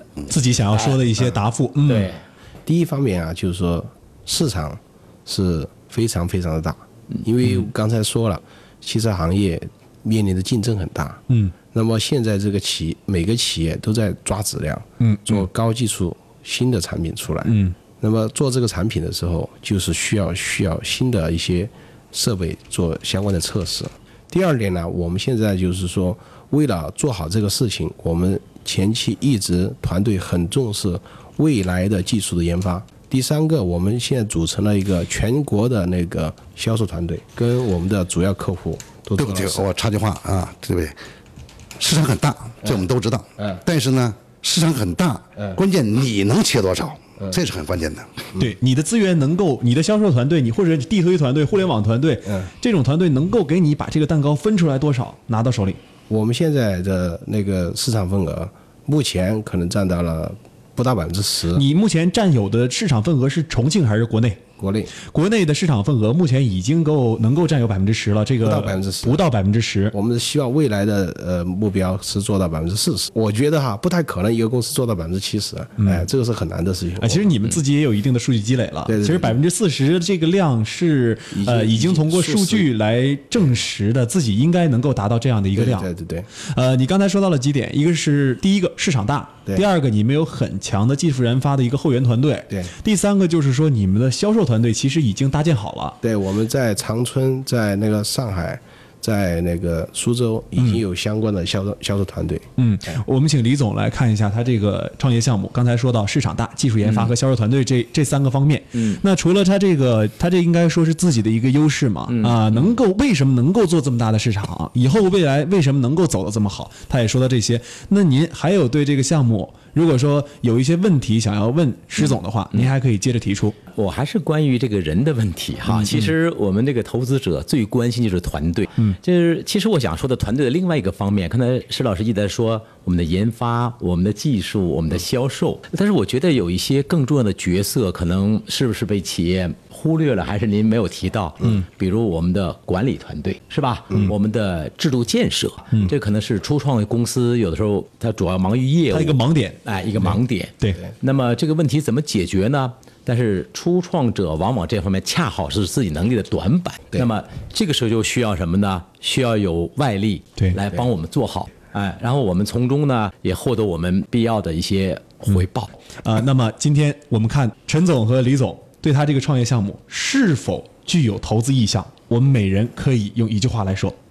自己想要说的一些答复。嗯，对，第一方面啊，就是说市场是非常非常的大，因为刚才说了，汽车行业面临的竞争很大。嗯，那么现在这个企每个企业都在抓质量，嗯，做高技术新的产品出来。嗯，那么做这个产品的时候，就是需要需要新的一些设备做相关的测试。第二点呢，我们现在就是说，为了做好这个事情，我们前期一直团队很重视未来的技术的研发。第三个，我们现在组成了一个全国的那个销售团队，跟我们的主要客户都对做不了起是，我插句话啊，对不对？市场很大，这我们都知道。嗯。但是呢，市场很大，关键你能切多少，这是很关键的。对，你的资源能够，你的销售团队，你或者地推团队、互联网团队，嗯这种团队能够给你把这个蛋糕分出来多少，拿到手里。我们现在的那个市场份额，目前可能占到了不到百分之嗯十。你目前占有的市场份额是重庆还是国内？国内国内的市场份额目前已经够能够占有百分之十了，这个不到10%不到百分之十。我们希望未来的呃目标是做到百分之四十。我觉得哈，不太可能一个公司做到百分之七十，哎，这个是很难的事情。嗯啊，其实你们自己也有一定的数据积累了。对对对其实百分之四十这个量是已经呃已已经经通过数数十据来证实的，自己应该能够达到这样的一一个量。对对对，呃，你刚才说到了几点，一个是第一个市场大，对第二个你们有很强的技术研发的一个后援团队，对第三个就是说你们的销售团队其实已经搭建好了。对，我们在长春，在那个上海，在那个苏州已经有相关的销售、销售团队。嗯，我们请李总来看一下他这个创业项目。刚才说到市场大、技术研发和销售团队这、这三个方面。嗯，那除了他这个，他这应该说是自己的一个优势嘛？啊，能够为什么能够做这么大的市场？以后未来为什么能够走得这么好？他也说到这些。那您还有对这个项目，如果说有一些问题想要问施总的话，您还可以接着提出。我还是关于这个人的问题哈。其实我们这个投资者最关心就是团队，嗯，就是其实我想说的团队的另外一个方面，刚才施老师一直在说我们的研发、我们的技术、我们的销售，但是我觉得有一些更重要的角色，可能是不是被企业忽略了，还是您没有提到？嗯，比如我们的管理团队是吧？嗯，我们的制度建设，嗯，这可能是初创公司有的时候它主要忙于业务，他一个盲点，哎一个盲点，对，那么这个问题怎么解决呢？但是初创者往往这方面恰好是自己能力的短板。那么这个时候就需要什么呢？需要有外力对来帮我们做好，哎，然后我们从中呢也获得我们必要的一些回报。啊、那么今天我们看陈总和李总对他这个创业项目是否具有投资意向，我们每人可以用一句话来说。